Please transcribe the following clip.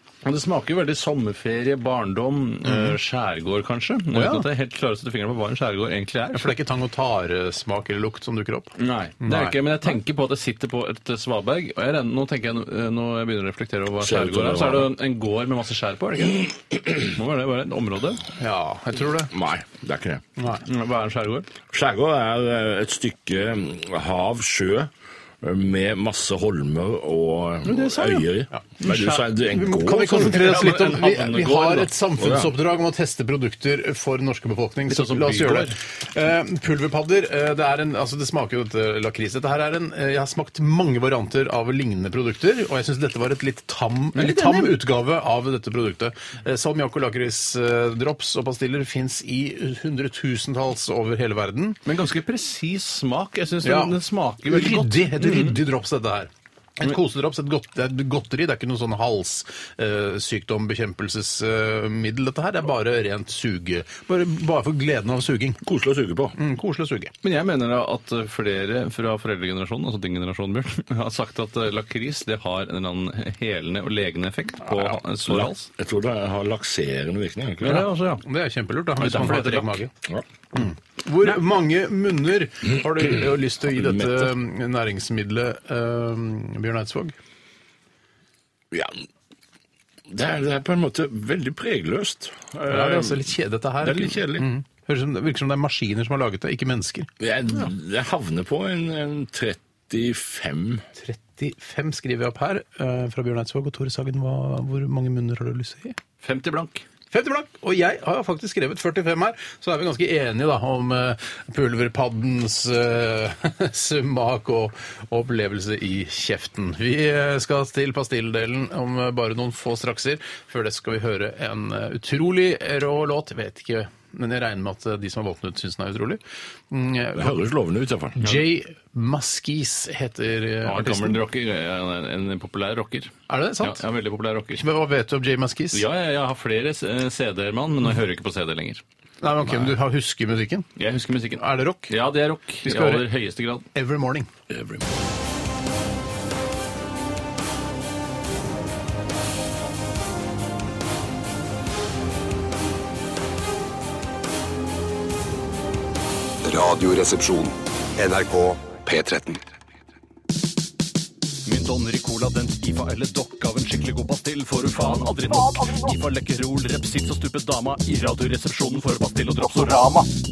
Og det smaker jo veldig sommerferie, barndom, eh, skjærgård kanskje. Uten ja. at jeg helt klarer å sette fingeren på hva en skjærgård egentlig er. For det er ikke tang- og taresmak eller lukt som dukker opp? Nei, det er ikke, men jeg tenker på at jeg sitter på et eh, svaberg, og jeg, renner- nå tenker jeg, eh, når jeg begynner å reflektere over hva Skjær skjærgård utover er, så er det en gård med masse skjær på, er det ikke? Nå er det bare et område. Ja, jeg tror det. Nei, det er ikke det. Hva er en skjærgård? Skjærgård er eh, et stykke mm, hav, sjø, eh, med masse holmer og det sa jeg. øyer i. Men du sa du, en gård? Kan vi konsentrere oss litt om sånn. Ja, Vi, men en vi havnegård, har da. et samfunnsoppdrag om å teste produkter for norske befolkning, så sånn som la oss gjøre det. Eh, pulverpadder, eh, det, er en, altså det smaker jo dette lakris. Dette her er en, eh, jeg har smakt mange varianter av lignende produkter, og jeg syns dette var et litt tam, en litt tam utgave av dette produktet. Eh, salmiakk og lakrisdrops og pastiller fins i hundretusentalls over hele verden. Men ganske presis smak. Jeg syns Ja. den, den smaker veldig godt. Mm. Ryddig, et ryddig drops, dette her. Et kosedrops, et, godt, det er et godteri. Det er ikke noe sånn halssykdombekjempelsesmiddel, dette her. Det er bare rent suge. Bare, bare for gleden av suging. Koselig å suge på. Mm, koselig å suge. Men jeg mener da at flere fra foreldregenerasjonen, altså din generasjon, Bjørn, har sagt at eh, lakris det har en eller annen helende og legende effekt på ja, sår hals. Jeg tror det har lakserende virkning. er det Ja, Ikke? det er også, ja. Det er kjempelurt. da. Hvis derfor man har det heter trekk mage. det? Ja. Hvor mange munner har du eh, lyst til å gi dette mm, Mette. næringsmiddelet, eh, Bjørn Eidsvåg? Ja. Det er, det er på en måte veldig pregløst. Det er altså litt kjedelig, dette her. Eh, Det er litt kjedelig. Mm. Høres som, det virker som det er maskiner som har laget det, ikke mennesker. Jeg, jeg havner på en, en 35 35 skriver jeg opp her eh, fra Bjørn Eidsvåg. Og Tore Sagen, hva, hvor mange munner har du lyst til å gi? 50 blank. 50 blank! Og jeg har faktisk skrevet 45 her, så er vi ganske enige da om eh, pulverpaddens eh, smak og opplevelse i kjeften. Vi eh, skal til pastilldelen om eh, bare noen få strakser. Før det skal vi høre en eh, utrolig rå låt. Jeg vet ikke, men jeg regner med at eh, de som har våknet, syns den er utrolig. Mm, Det høres lovende ut, iallfall. Jay Maskis heter eh, Ja, en artisten. gammel rocker. ja, En, en populær rocker. Er det sant? Ja, en veldig populær rocker. Men Hva vet du om Jay Maskis? Ja, jeg, jeg har flere eh, CD-er, mann, men jeg hører ikke på CD lenger. Nei, men ok, men Du har- husker musikken? Jeg husker musikken. Er det rock? Ja, det er rock. I skal høre- aller høyeste grad. Every morning. Radioresepsjon. NRK P13. Min Donner i cola, den skifa eller dokk av en skikkelig god pastill får du faen aldri nok. Skifa lekkerol, repsits og stupet dama i radioresepsjonen for pastill og dropsorama.